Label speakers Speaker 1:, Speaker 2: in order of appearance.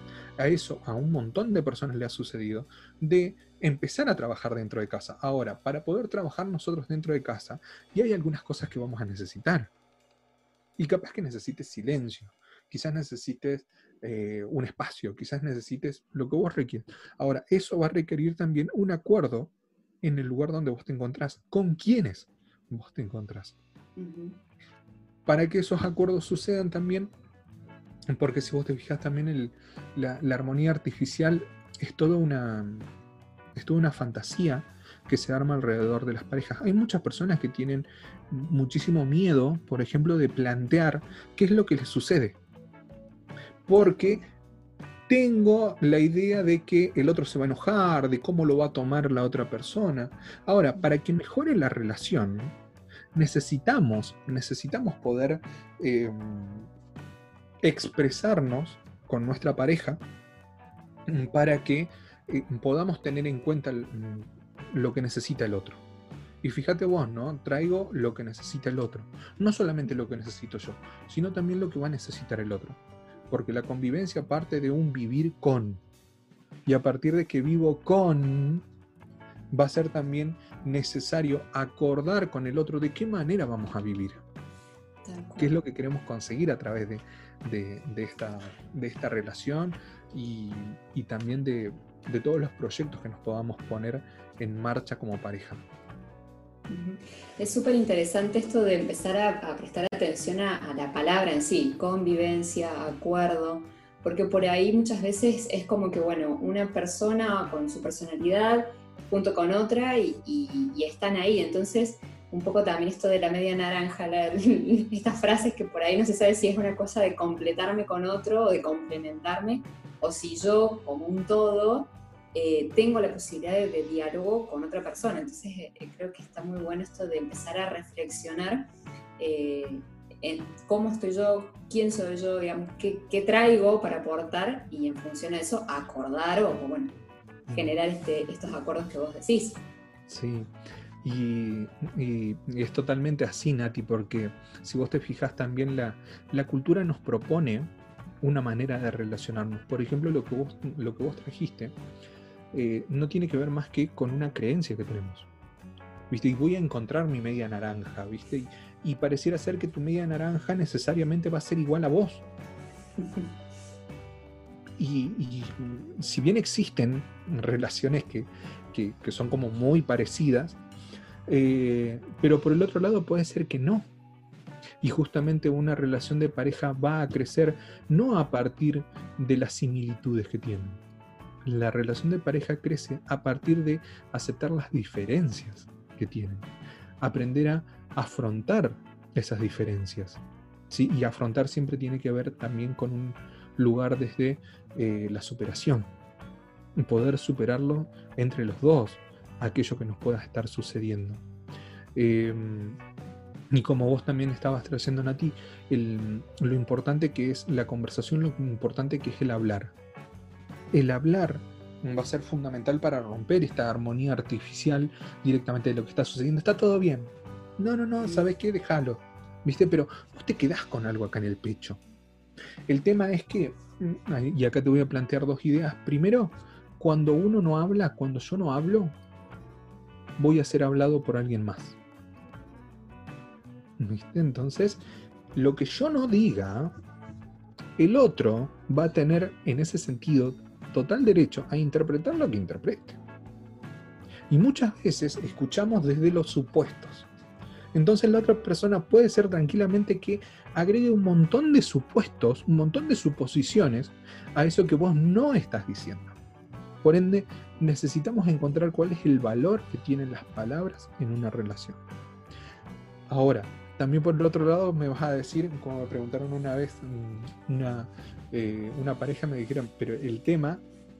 Speaker 1: A eso a un montón de personas le ha sucedido de empezar a trabajar dentro de casa. Ahora, para poder trabajar nosotros dentro de casa, y hay algunas cosas que vamos a necesitar. Y capaz que necesites silencio, quizás necesites eh, un espacio, quizás necesites lo que vos requieres. Ahora, eso va a requerir también un acuerdo en el lugar donde vos te encontrás, con quiénes vos te encontrás. Para que esos acuerdos sucedan también, porque si vos te fijas también la, armonía artificial es toda una es toda una fantasía que se arma alrededor de las parejas. Hay muchas personas que tienen muchísimo miedo, por ejemplo, de plantear qué es lo que les sucede. Porque tengo la idea de que el otro se va a enojar, de cómo lo va a tomar la otra persona. Ahora, para que mejore la relación, necesitamos, necesitamos poder em, expresarnos con nuestra pareja para que eh, podamos tener en cuenta lo que necesita el otro. Y fíjate vos, ¿no? Traigo lo que necesita el otro. No solamente lo que necesito yo, sino también lo que va a necesitar el otro porque la convivencia parte de un vivir con. Y a partir de que vivo con, va a ser también necesario acordar con el otro de qué manera vamos a vivir. ¿Qué es lo que queremos conseguir a través de, esta, de esta relación y, también de, de todos los proyectos que nos podamos poner en marcha como pareja?
Speaker 2: Es súper interesante esto de empezar a, prestar atención a, la palabra en sí, convivencia, acuerdo, porque por ahí muchas veces es como que, bueno, una persona con su personalidad junto con otra y, están ahí. Entonces, un poco también esto de la media naranja, estas frases que por ahí no se sabe si es una cosa de completarme con otro o de complementarme, o si yo como un todo eh, tengo la posibilidad de, diálogo con otra persona. Entonces eh, eh, creo que está muy bueno esto de empezar a reflexionar en cómo estoy yo, quién soy yo, digamos, qué, traigo para aportar y en función de eso acordar o, bueno, mm. generar este, estos acuerdos que vos decís.
Speaker 1: Sí. Y, es totalmente así, Nati, porque si vos te fijas también la, la cultura nos propone una manera de relacionarnos. Por ejemplo, lo que vos, lo que vos trajiste eh, no tiene que ver más que con una creencia que tenemos. ¿Viste? Y voy a encontrar mi media naranja, ¿viste? Y, pareciera ser que tu media naranja necesariamente va a ser igual a vos. Y, si bien existen relaciones que, son como muy parecidas, eh, pero por el otro lado puede ser que no. Y justamente una relación de pareja va a crecer no a partir de las similitudes que tienen, la relación de pareja crece a partir de aceptar las diferencias que tienen, aprender a afrontar esas diferencias. ¿sí? Y afrontar siempre tiene que ver también con un lugar desde eh, la superación, poder superarlo entre los dos, aquello que nos pueda estar sucediendo. Em, y como vos también estabas trayendo, Nati, el, lo importante que es la conversación, lo importante que es el hablar. El hablar va a ser fundamental para romper esta armonía artificial directamente de lo que está sucediendo. Está todo bien. No, no, no, ¿sabes qué? Déjalo. ¿Viste? Pero vos te quedás con algo acá en el pecho. El tema es que, mm, y acá te voy a plantear dos ideas. Primero, cuando uno no habla, cuando yo no hablo, voy a ser hablado por alguien más. Entonces, lo que yo no diga, el otro va a tener en ese sentido total derecho a interpretar lo que interprete. Y muchas veces escuchamos desde los supuestos. Entonces la otra persona puede ser tranquilamente que agregue un montón de supuestos, un montón de suposiciones a eso que vos no estás diciendo. Por ende, necesitamos encontrar cuál es el valor que tienen las palabras en una relación. Ahora, también por el otro lado me vas a decir, como me preguntaron una vez mm, una, eh, una pareja, me dijeron, pero el tema